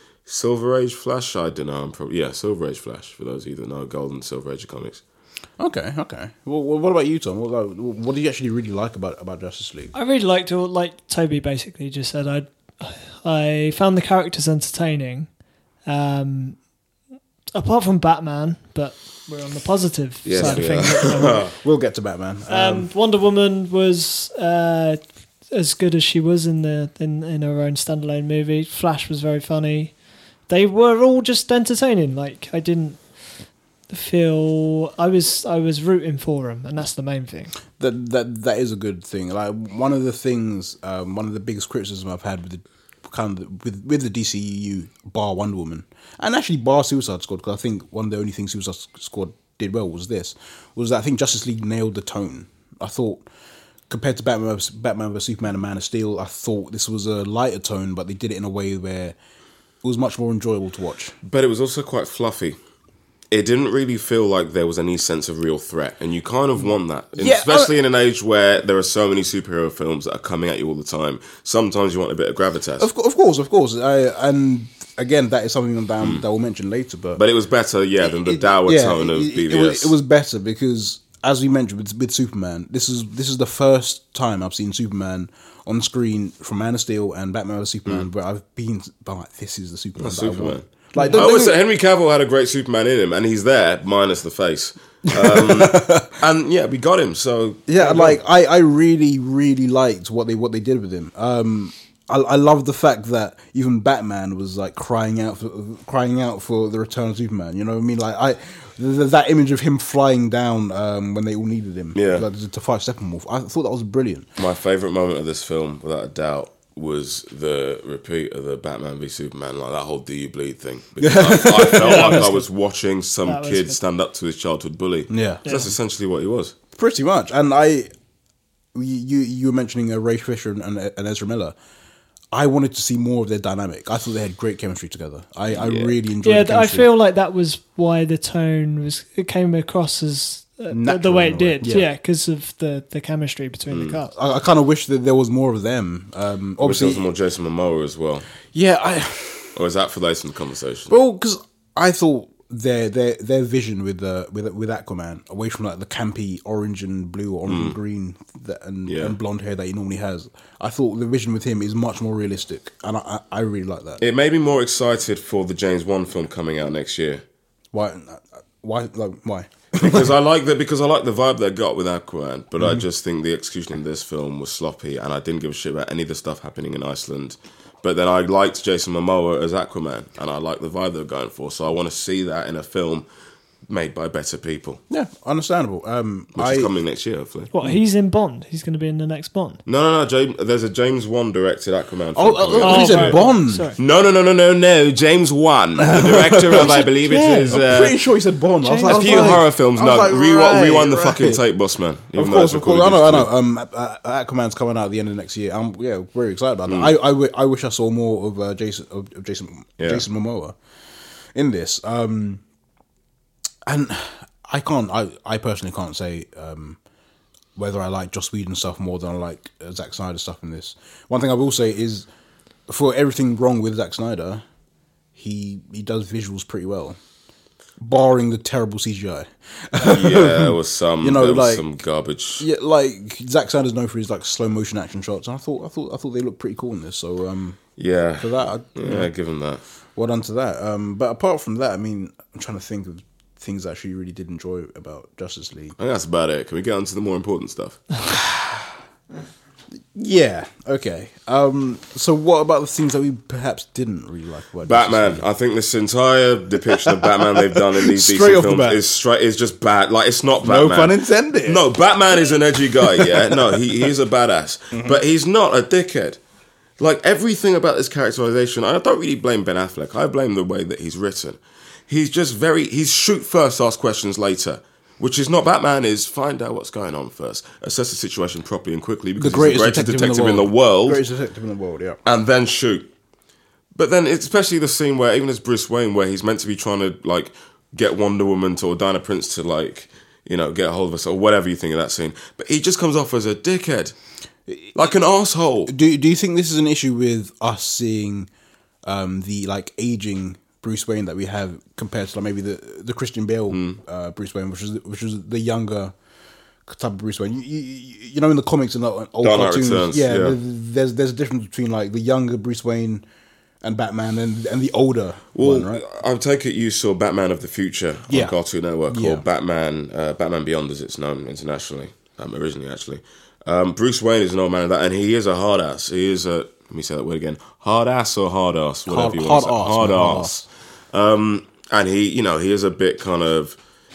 Silver Age Flash. I don't know. I'm probably yeah, Silver Age Flash for those of you that know Golden Silver Age of comics. Okay, okay. Well, well, what about you, Tom? What, what do you actually really like about about Justice League? I really liked all. Like Toby basically just said, I I found the characters entertaining. Um, apart from Batman, but we're on the positive Yes, side of we things. at the moment. We'll get to Batman. Um, Um, Wonder Woman was uh, as good as she was in the in, in her own standalone movie. Flash was very funny. They were all just entertaining. Like I didn't feel I was I was rooting for them, and that's the main thing. that that that is a good thing. Like one of the things, um, one of the biggest criticism I've had with the kind of with with the DCU bar Wonder Woman, and actually bar Suicide Squad, because I think one of the only things Suicide Squad did well was this was that I think Justice League nailed the tone. I thought compared to Batman vs- Batman vs Superman and Man of Steel, I thought this was a lighter tone, but they did it in a way where it was much more enjoyable to watch. But it was also quite fluffy. it didn't really feel like there was any sense of real threat, and you kind of want that, And oh, Yeah, especially in an age where there are so many superhero films that are coming at you all the time. Sometimes you want a bit of gravitas, Of, cou- of course, of course. I, and again, that is something that, I'm- that we'll mention later. But, but it was better, yeah, than the dour tone of it- BVS. It, was, it was better because, as we mentioned with, with Superman, this is this is the first time I've seen Superman on screen from Man of Steel and Batman vs Superman where I've been but like, this is the Superman that I Hmm. Superman. want. Like, I don't- always don't- say Henry Cavill had a great Superman in him, and he's there minus the face. Um, and yeah, we got him. So yeah, like I, I really, really liked what they what they did with him. Um, I, I love the fact that even Batman was like crying out for crying out for the return of Superman. You know what I mean? Like I, th- th- that image of him flying down um, when they all needed him, Yeah. like, to fight Steppenwolf. I thought that was brilliant. My favorite moment of this film, without a doubt, was the repeat of the Batman v Superman, like that whole "Do you bleed?" thing. Because I, I felt like I was watching some That was kid good. stand up to his childhood bully. Yeah. So that's essentially what he was. Pretty much, and I, you you were mentioning uh, Ray Fisher and, and, and Ezra Miller. I wanted to see more of their dynamic. I thought they had great chemistry together. I, I really enjoyed. Yeah, the th- I chemistry. feel like that was why the tone was it came across as uh, the- the Natural way in it a way, did. yeah. Mm. Yeah, because of the the chemistry between the cast. I, I kind of wish that there was more of them. Um, Wish there obviously, was more Jason Momoa as well. yeah. I, Or is that for later in the conversation? well, because I thought their their their vision with the with with Aquaman away from like the campy orange and blue or orange and green that, and, Mm. Yeah. and blonde hair that he normally has. I thought the vision with him is much more realistic, and I I, I really like that. It made me more excited for the James Wan film coming out next year. Why why like why? because I like that because I like the vibe they got with Aquaman, but Mm. I just think the execution in this film was sloppy, and I didn't give a shit about any of the stuff happening in Iceland. But then I liked Jason Momoa as Aquaman, and I like the vibe they're going for. So I want to see that in a film made by better people, Yeah, understandable. Um, which I is coming next year, hopefully. What he's in Bond. He's going to be in the next Bond. No, no, no. James, there's a James Wan directed Aquaman. Film Oh, oh, coming out. oh. He's in Bond. Sorry. No, no, no, no, no, no. James Wan, the director of, I believe it is. I'm Uh, pretty sure he said Bond. I was like, I a was few like- horror films. I was No, like, rewind, right, rewind the right. fucking tape, boss man. Of even though it's course, of course. I recorded know, I digitally. know. Um, uh, uh, Aquaman's coming out at the end of next year. I'm yeah, very excited about Hmm. that. I, I, wi- I wish I saw more of uh, Jason of, of Jason Yeah. Jason Momoa in this. Um, and I can't. I, I personally can't say um, whether I like Joss Whedon stuff more than I like uh, Zack Snyder stuff in this. One thing I will say is, for everything wrong with Zack Snyder, he he does visuals pretty well, barring the terrible CGI. yeah, there was some, You know, there was like- some garbage. Yeah, like Zack Snyder's known for his like slow motion action shots, and I thought I thought I thought they looked pretty cool in this. So um, Yeah, for that, I, yeah, give him that. well done to that. Um, but apart from that, I mean, I'm trying to think of things I actually really did enjoy about Justice League. I think that's about it. Can we get on to the more important stuff? Yeah, okay. Um, so what about the things that we perhaps didn't really like about Batman. I think this entire depiction of Batman they've done in these Straight DC off the films bat. is straight is just bad. Like it's not No Batman. pun intended. No, Batman is an edgy guy. Yeah, no, he he's a badass, Mm-hmm. but he's not a dickhead. Like everything about this characterization, I don't really blame Ben Affleck. I blame the way that he's written. He's just very he's shoot first, ask questions later. Which is not Batman is find out what's going on first, assess the situation properly and quickly because he's the greatest detective, in the world Greatest detective in the world. Yeah. and then shoot. But then, it's especially the scene where even as Bruce Wayne, where he's meant to be trying to like get Wonder Woman to, or Diana Prince to like, you know, get a hold of us or whatever you think of that scene, but he just comes off as a dickhead, like an asshole. Do Do you think this is an issue with us seeing um, the like aging Bruce Wayne that we have compared to like, maybe the the Christian Bale Hmm. uh, Bruce Wayne, which is which is the younger type of Bruce Wayne? You, you, you you know, in the comics and the old Dark Knight cartoons, Returns, yeah, yeah. there- there's there's a difference between like the younger Bruce Wayne and Batman and and the older Well, one, right? I take it you saw Batman of the Future Yeah. on Cartoon Network, Yeah. or Batman, uh, Batman Beyond, as it's known internationally, um, originally actually. Um, Bruce Wayne is an old man of that, and he is a hard ass. He is a let me say that word again: hard ass or hard ass, whatever Hard- you want to say. hard ass, hard man, hard ass. Um, and he, you know, he is a bit kind of.